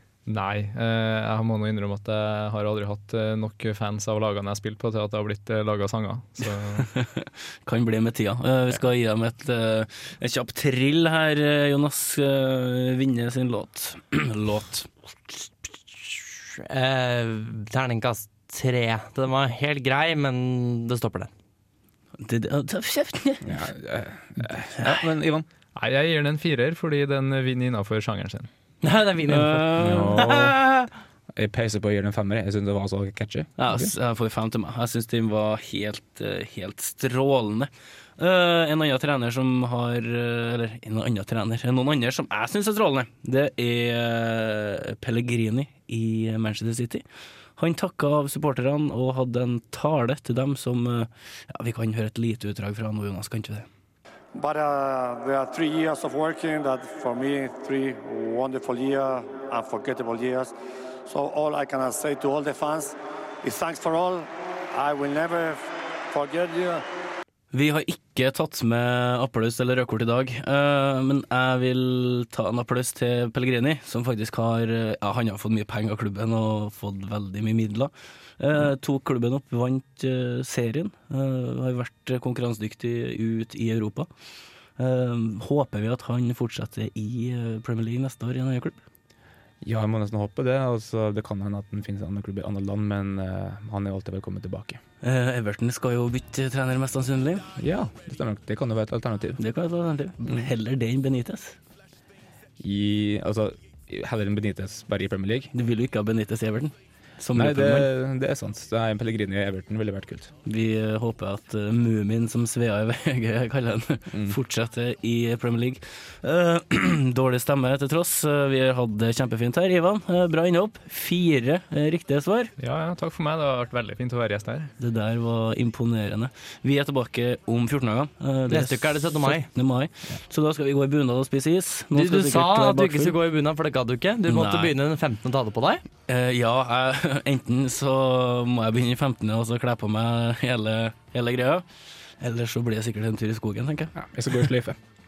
Nei, eh, jeg må nå innrømme at jeg har aldri hatt eh, nok fans av lagene jeg har spilt på til at det har blitt eh, laga sanger. Så Kan bli med tida. Eh, Vi skal gi dem et, eh, et kjapt trill her, eh, Jonas. eh, Vinne sin låt. låt. Eh, terningkast tre. Den var helt grei, men det stopper der. Det, det, det, kjeft ned. Ja, eh, eh, ja, men Ivan? Nei, jeg gir den en firer fordi den vinner innafor sjangeren sin. Nei, den vinner den. Eh, Ja. Jeg peiser på å gi den en femmer. Jeg syns det var så catchy. Ja, s- jeg får fem til meg. Jeg syns den var helt, eh, helt strålende. Eh, en annen trener som har eh, Eller en annen trener Noen andre som jeg syns er strålende, det er eh, Pellegrini i Manchester City. Han takka av supporterne og hadde en tale til dem som eh, ja, Vi kan høre et lite utdrag fra nå, Jonas, kan ikke vi det? But uh, there are three years of working that for me, three wonderful years, unforgettable years. So all I can say to all the fans is thanks for all. I will never forget you. Vi har ikke tatt med applaus eller rødkort i dag, eh, men jeg vil ta en applaus til Pellegrini, som faktisk har eh, ja, Han har fått mye penger av klubben og fått veldig mye midler. Eh, tok klubben opp, vant eh, serien. eh, har vært konkurransedyktig ut i Europa. Eh, håper vi at han fortsetter i eh, Premier League neste år i en annen klubb. Ja, jeg må nesten håpe det. Altså, det kan hende at den finnes i andre klubber i andre land, men eh, han er alltid velkommen tilbake. Eh, Everton skal jo bytte trener, mest sannsynlig. Ja, det stemmer nok. Det kan jo være et alternativ. Det kan være et alternativ. Heller det enn Benitez. I, altså, heller enn Benitez bare i Premier League. Du vil jo ikke ha Benitez i Everton. Som Nei, det, Liverpool-mann. det er sant. Det er en Pellegrini i Everton ville vært kult. Vi eh, håper at eh, Mumin, som Svea i VG kaller han, fortsetter i Premier League. Eh, dårlig stemme til tross. Eh, vi har hatt det kjempefint her. Ivan, eh, bra innhopp. Fire eh, riktige svar. Ja, ja, takk for meg. Det har vært veldig fint å være gjest her. Det der var imponerende. Vi er tilbake om 14 dager. Eh, Neste uke er det 17. mai. 17. mai. Så da skal vi gå i bunad og spise is. Du, Noen skal du sikkert sa være at du ikke bakfull. skulle gå i bunad, for det gadd du ikke. Du måtte Nei. begynne den 15. og ta det på deg. Eh, ja, jeg, enten så må jeg begynne i 15. og så kle på meg hele, hele greia. Eller så blir det sikkert en tur i skogen, tenker jeg. Ja, jeg skal gå i sløyfe.